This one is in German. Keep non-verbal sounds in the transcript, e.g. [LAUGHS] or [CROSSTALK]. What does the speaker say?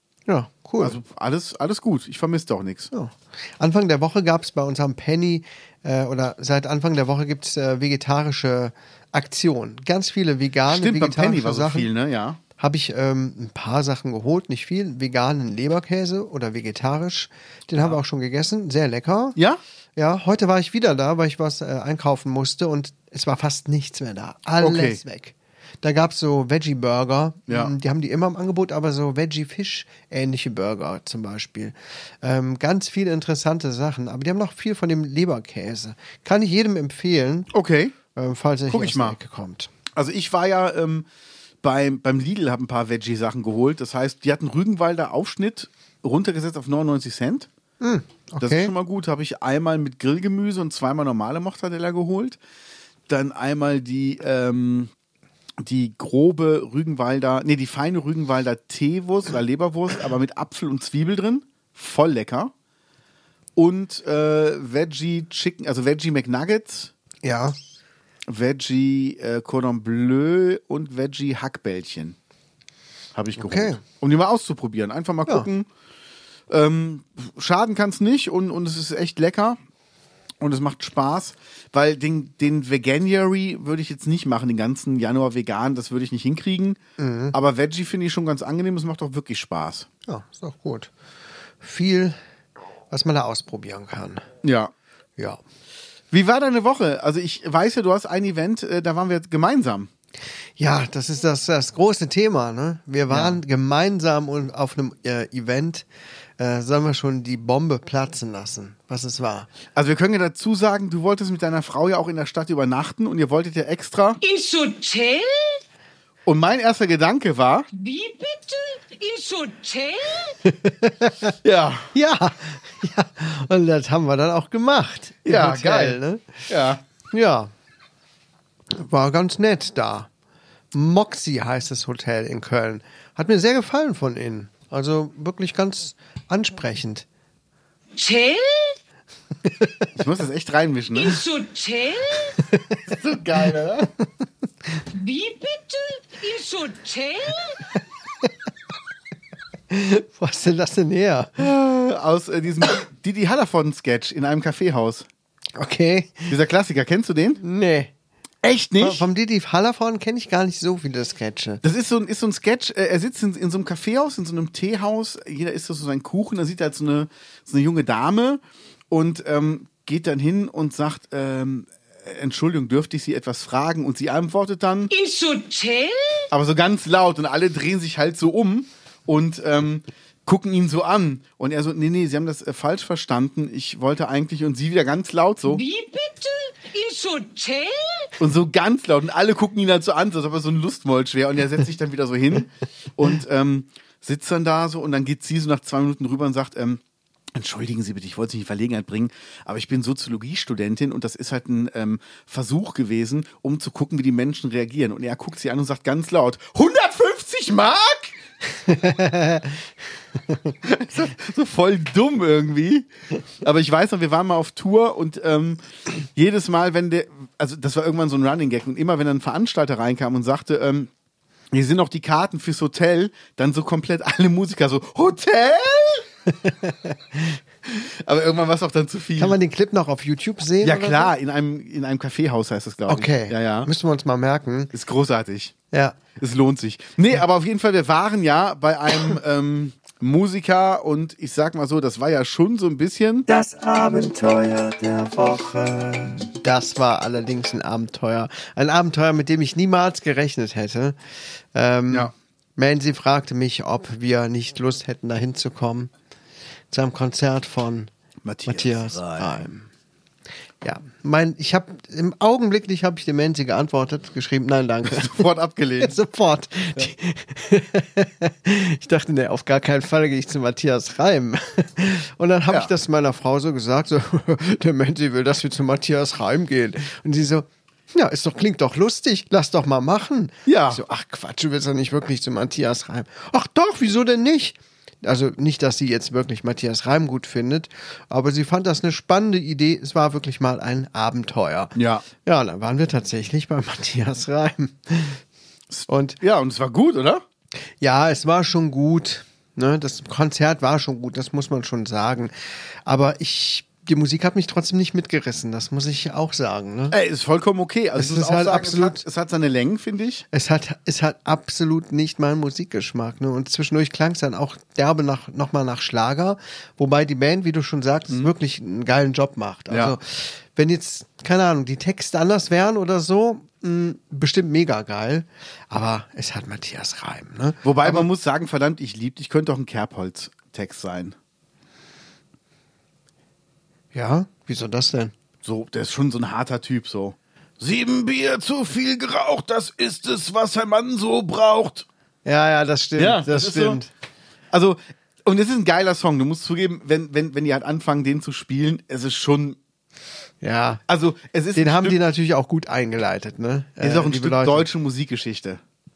Ja, Mhm. cool. Also alles, alles gut. Ich vermisse doch nichts. Ja. Anfang der Woche gab es bei unserem Penny äh, oder seit Anfang der Woche gibt es äh, vegetarische Aktionen. Ganz viele vegane, Stimmt, beim vegetarische Penny war so Sachen. viel, ne? Ja. Habe ich ähm, ein paar Sachen geholt, nicht viel. Veganen Leberkäse oder vegetarisch. Den haben wir auch schon gegessen. Sehr lecker. Ja? Ja, heute war ich wieder da, weil ich was äh, einkaufen musste und es war fast nichts mehr da. Alles Okay. weg. Da gab es so Veggie-Burger, Ja. Mm, die haben die immer im Angebot, aber so Veggie-Fisch-ähnliche Burger zum Beispiel. Ähm, ganz viele interessante Sachen, aber die haben noch viel von dem Leberkäse. Kann ich jedem empfehlen, Okay. äh, falls er Guck hier ich aus der mal. Ecke kommt. Also ich war ja ähm, beim, beim Lidl, habe ein paar Veggie-Sachen geholt. Das heißt, die hatten Rügenwalder Aufschnitt runtergesetzt auf 99 Cent. Das ist okay. schon mal gut. Habe ich einmal mit Grillgemüse und zweimal normale Mortadella geholt. Dann einmal die, ähm, die grobe Rügenwalder, nee, die feine Rügenwalder Teewurst oder Leberwurst, aber mit Apfel und Zwiebel drin. Voll lecker. Und äh, Veggie Chicken, also Veggie McNuggets. Ja, Veggie äh, Cordon Bleu und Veggie Hackbällchen. Habe ich geholt. Okay. Um die mal auszuprobieren. Einfach mal gucken. Ähm, schaden kann es nicht und, und es ist echt lecker. Und es macht Spaß, weil den, den Veganuary würde ich jetzt nicht machen, den ganzen Januar vegan, das würde ich nicht hinkriegen. Aber Veggie finde ich schon ganz angenehm, es macht auch wirklich Spaß. ja, ist doch gut. Viel, was man da ausprobieren kann. Ja. Ja. Wie war deine Woche? Also ich weiß ja, du hast ein Event, äh, da waren wir gemeinsam. Ja, das ist das, das große Thema. Ne? Wir waren gemeinsam und auf einem äh, Event, äh, sollen wir schon die Bombe platzen lassen, was es war. Also wir können ja dazu sagen, du wolltest mit deiner Frau ja auch in der Stadt übernachten und ihr wolltet ja extra. Ins Hotel? Und mein erster Gedanke war, Wie bitte? Ins Hotel? Ja, Ja, [LAUGHS] ja. Und das haben wir dann auch gemacht. Im Ja, Hotel, geil. Ne? ja. Ja. War ganz nett da. Moxie heißt das Hotel in Köln. Hat mir sehr gefallen von Ihnen. Also wirklich ganz ansprechend. Hotel? Ich muss das echt reinmischen, ne? Ins Hotel? so geil, oder? Wie bitte? Ins Hotel? [LAUGHS] Wo ist denn das denn her? Aus äh, diesem Didi Hallerford-Sketch in einem Kaffeehaus. Okay. Dieser Klassiker, kennst du den? Nee. Echt Vom- Vom Didi Hallerfrauen kenne ich gar nicht so viele Sketche. Das ist so ein, ist so ein Sketch. Äh, er sitzt in, in so einem Kaffeehaus, in so einem Teehaus. Jeder isst so seinen Kuchen. Da sieht er halt so eine, so eine junge Dame und ähm, geht dann hin und sagt: ähm, Entschuldigung, dürfte ich Sie etwas fragen? Und sie antwortet dann, Ins Hotel? aber so ganz laut. Und alle drehen sich halt so um und ähm, gucken ihn so an. Und er so: Nee, nee, Sie haben das äh, falsch verstanden. Ich wollte eigentlich. Und sie wieder ganz laut so. Wie bitte? Ins Hotel? Und so ganz laut. Und alle gucken ihn halt so an, als ob er so ein Lustmolch wäre. Und er setzt sich dann wieder so hin und ähm, sitzt dann da so. Und dann geht sie so nach zwei Minuten rüber und sagt, ähm, Entschuldigen Sie bitte, ich wollte Sie nicht in Verlegenheit bringen, aber ich bin Soziologiestudentin und das ist halt ein ähm, Versuch gewesen, um zu gucken, wie die Menschen reagieren. Und er guckt sie an und sagt ganz laut, 150 Mark? so, so [LAUGHS] voll dumm irgendwie. Aber ich weiß noch, wir waren mal auf Tour und ähm, jedes Mal, wenn der, also das war irgendwann so ein Running Gag und immer, wenn dann ein Veranstalter reinkam und sagte, ähm, hier sind noch die Karten fürs Hotel, dann so komplett alle Musiker so, [LAUGHS] Hotel? Aber irgendwann war es auch dann zu viel. Kann man den Clip noch auf YouTube sehen? ja oder klar, in einem, in einem Kaffeehaus heißt das, so? glaube ich. Okay. Ja, ja. Müssen wir uns mal merken. Ist großartig. Ja. Es lohnt sich. Nee, aber auf jeden Fall, wir waren ja bei [LAUGHS] einem ähm, Musiker und ich sag mal so, das war ja schon so ein bisschen. Das Abenteuer der Woche. Das war allerdings ein Abenteuer. Ein Abenteuer, mit dem ich niemals gerechnet hätte. Ähm, Ja. Mansi fragte mich, ob wir nicht Lust hätten, da hinzukommen. Zu einem Konzert von Matthias Matthias Reim. Ja, mein, ich habe im Augenblicklich habe ich dem Mansi geantwortet, geschrieben, nein, danke. [LAUGHS] [LAUGHS] Sofort [LAUGHS] abgelehnt. Sofort. Die- [LAUGHS] ich dachte, nee, auf gar keinen Fall gehe ich zu Matthias Reim. [LAUGHS] Und dann habe Ja. ich das meiner Frau so gesagt: so, [LAUGHS] Der Menti will, dass wir zu Matthias Reim gehen. Und sie so, ja, ist doch, klingt doch lustig, lass doch mal machen. Ja. Ich so, ach Quatsch, du willst doch nicht wirklich zu Matthias Reim. Ach doch, wieso denn nicht? Also nicht, dass sie jetzt wirklich Matthias Reim gut findet, aber sie fand das eine spannende Idee. Es war wirklich mal ein Abenteuer. Ja. Ja, und dann waren wir tatsächlich bei Matthias Reim. Und Ja, und es war gut, oder? ja, es war schon gut. Ne? Das Konzert war schon gut, das muss man schon sagen. Aber ich, die Musik hat mich trotzdem nicht mitgerissen, das muss ich auch sagen. Ne? Ey, ist vollkommen okay. Also Es ich muss ist auch halt sagen, absolut- Es hat, es hat seine Längen, finde ich. Es hat, es hat absolut nicht meinen Musikgeschmack. Ne? Und zwischendurch klang es dann auch derbe nach, nochmal nach Schlager. Wobei die Band, wie du schon sagst, wirklich einen geilen Job macht. Also, Mhm. Ja. wenn jetzt, keine Ahnung, die Texte anders wären oder so, mh, bestimmt mega geil. Aber es hat Matthias Reim. Ne? Wobei man muss sagen, verdammt, ich lieb dich, könnte auch ein Kerbholz-Text sein. Ja, wieso das denn? So, der ist schon so ein harter Typ, so. Sieben Bier zu viel geraucht, das ist es, was ein Mann so braucht. Ja, ja, das stimmt. Ja, das, das ist so. stimmt. Also, und es ist ein geiler Song. Du musst zugeben, wenn, wenn, wenn die halt anfangen, den zu spielen, es ist schon. Ja. Also, es ist. Den ein haben Stück, die natürlich auch gut eingeleitet, ne? Es ist auch ein liebe Stück Leute. deutsche Musikgeschichte.